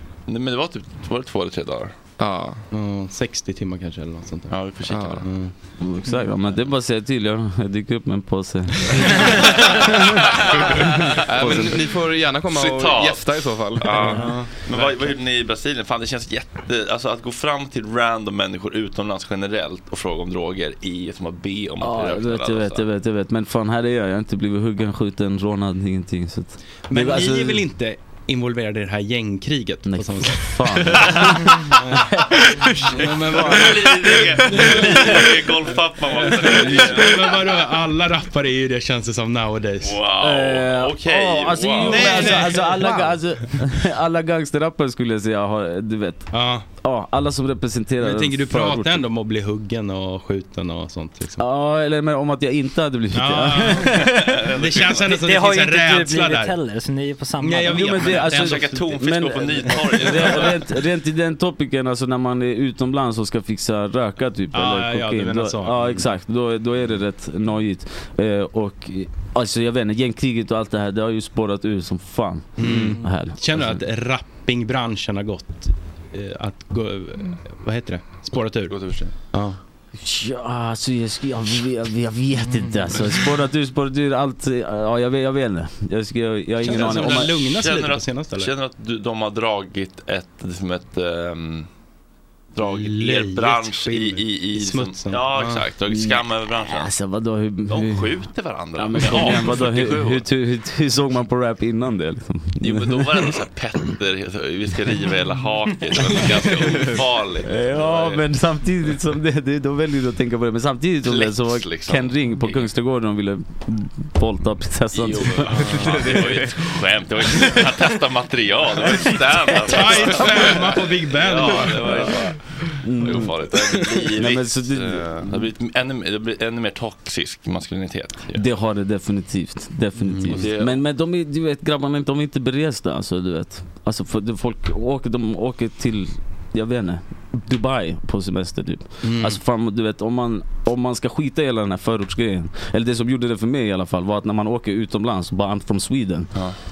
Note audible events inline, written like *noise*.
Nej, men det var typ var det två eller tre dagar. Ja. 60 timmar kanske eller något sånt där. Ja, vi får kika bara. Mm, Exakt, ja, men det är bara att säga till. Jag, jag dyker upp med *laughs* en påse. *laughs* Nej, men ni får gärna komma och Citat. gästa i så fall. Ja. Men vad, vad gjorde ni i Brasilien? Fan det känns jätte, alltså att gå fram till random människor utomlands generellt och fråga om droger är som att be om att Ja, bli röknällad, jag vet, jag vet, alltså. jag vet, jag vet. Men fan här är jag. Jag har inte blivit huggen, skjuten, rånad, ingenting. Så att... Men Det- alltså- ni är väl inte involverade i det här gängkriget på samma sätt? *laughs* Fan. *laughs* Nej, men vad- Lidingö golfpappan var Nej, men vadå, alla rappare är ju det känns det som nowadays. Eh, ja, alltså, jo, men alltså, alltså, alla, Wow. alltså, *laughs* alla gangsterrappare skulle jag säga har, du vet. Ja. alla som representerar Men tänker du förorten. prata ändå om att bli huggen och skjuten och sånt liksom? Ja, eller men om att jag inte hade blivit *laughs* Ja, *laughs* Det känns ändå som det, har ju finns en inte du rädsla blivit där. heller, så ni är på samma. Nej, jag Jo, vet, men det- alltså- den käkar tonfisk men- går på Nytorget. Re- *laughs* rent, rent i den topiken, alltså när man är utomlands och ska fixa röka typ Ja, ja, eller ja, kokain. du menar då, så. ja exakt, då, då är det rätt nojigt. Eh, och eh, alltså jag vet inte, gängkriget och allt det här, det har ju spårat ur som fan. Mm. Här. Alltså- Känner du att rappingbranschen har gått, eh, att gå, Mm. vad heter det, spårat ur? Ja. Ja, alltså jag, sk- jag, vet, jag vet inte alltså. Spårat ur, spårat ur, allt. eh, Ja, jag vet, jag vet inte. Jag, ska, jag, jag har ingen aning. Om man- Känner du att- Känner du att du, de har dragit ett, liksom ett ehm, dragit er Löjligt bransch i, i, i, smutsen? Ja, Ja. exakt. Dragit skam över branschen. Alltså vadå hur... De skjuter varandra. Ja, men kom igen, vadå, hur, 47 år. hur, hur, hur, hur såg man på rap innan det? Liksom? Jo men då var det ändå såhär Petter, så vi ska riva hela haket. Det var ganska ofarligt. *laughs* Ja men samtidigt som det, det då väljer du att tänka på det. Men samtidigt som det så var Flex, liksom. Ken Ring på Kungsträdgården och ville volta prinsessan. Jo, men, *laughs* fan, det var ju ett skämt. Det var ju, han testade material. Det var ju stand-up. Tight femma på Big Ben. Ja, det var ju bara... Det var ofarligt. Det har Nej, blivit, men så det- eh, det har blivit ännu, mer- det har blivit ännu mer toxisk maskulinitet. ju. Det har det definitivt. Och definitivt. det- Men, men de är, du vet, grabbarna de är inte beresta alltså, du vet. Alltså, för, det- folk åker, de åker till, jag vet inte, Dubai på semester typ. Mm. Alltså fan, du vet, om man, om man ska skita i hela den här förortsgrejen. Eller det som gjorde det för mig i alla fall var att när man åker utomlands och bara I'm from Sweden.